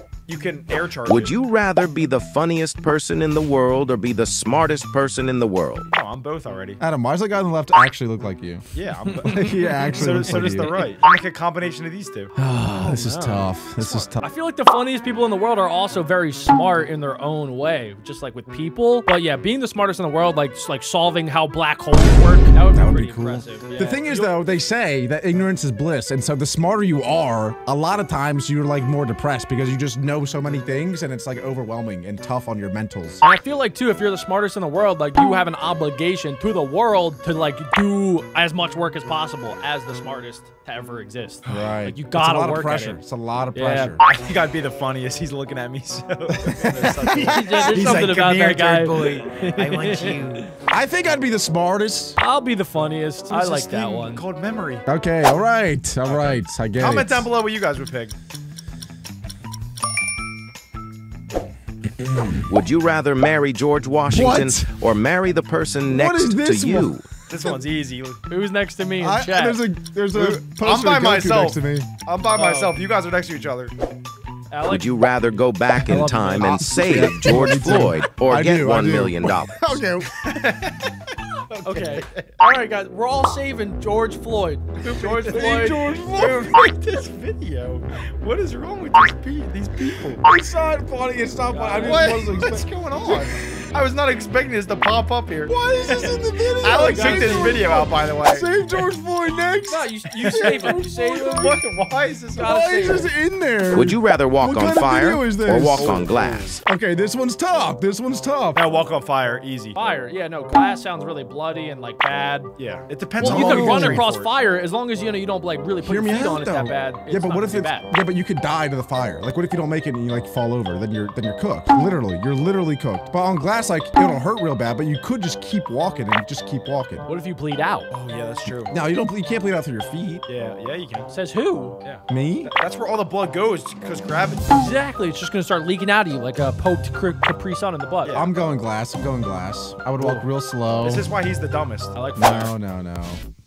You can air charge. Would it. you rather be the funniest person in the world or be the smartest person in the world? Oh, I'm both already. Adam, why does the guy on the left actually look like you? Yeah, I'm. he actually so looks so like does you. the right. I'm like a combination of these two. Oh, this is oh, tough. This is tough. I feel like the funniest people in the world are also very smart in their own way, just like with people. But yeah, being the smartest in the world, like like solving how black holes work, that would, That be would pretty be cool. impressive. The Yeah. thing is, You'll- though, they say that ignorance is bliss, and so the smarter you are, a lot of times you're like more depressed because you just know so many things, and it's like overwhelming and tough on your mentals. And I feel like too, if you're the smartest in the world, like you have an obligation to the world to like do as much work as possible as the smartest to ever exist. Right. Like you It's gotta a lot work of pressure. it. It's a lot of Yeah. pressure. I think I'd be the funniest. He's looking at me so. There's something He's about like, "Come here, that guy. third boy. I want you. I think I'd be the smartest. I'll be the funniest. I like this that thing one. Called memory. Okay, all right, all right. I get Comment it. down below what you guys would pick. Would you rather marry George Washington What? or marry the person next to this you? one? This one's easy. Who's next to me in I, chat? there's a there's a poster I'm by Goku myself. next to me. I'm by oh. myself. You guys are next to each other. Alec? Would you rather go back in time and save George Floyd or I get do, I one do. million dollars? Okay. Okay. All right, guys. We're all saving George Floyd. George Floyd. George make this video. What is wrong with these, pe- these people? It's not funny. It's not funny. I just What? What's going on? I was not expecting this to pop up here. Why is this in the video? Alex Save took this George video out, by the way. Save George Floyd next. No, you, you save him. You save him. What? Why is this? Why is this in there? Would you rather walk What on fire or walk on glass? Okay, this one's tough. This one's tough. Now walk on fire, easy. Fire. Yeah, no. Glass sounds really bloody and like bad. Yeah, it depends Well, on you how can long run you're across fire as long as you know you don't like really put Hear your me feet out on it though. that bad. yeah, but what if gonna it's bad. yeah, but you could die to the fire. Like, what if you don't make it and you like fall over? Then you're then you're cooked. Literally, you're literally cooked. But on glass, like it don't hurt real bad, but you could just keep walking and just keep walking. What if you bleed out? Oh yeah, that's true. No, you don't. You can't bleed out through your feet. Yeah, yeah, you can. Says who? Yeah, Me? that's where all the blood goes because gravity. Exactly. It's just gonna start leaking out of you like a poked Capri Capri Sun in the butt. Yeah. I'm going glass. I'm going glass. I would walk real slow. This is why he's the dumbest. I like fire. no, no, no,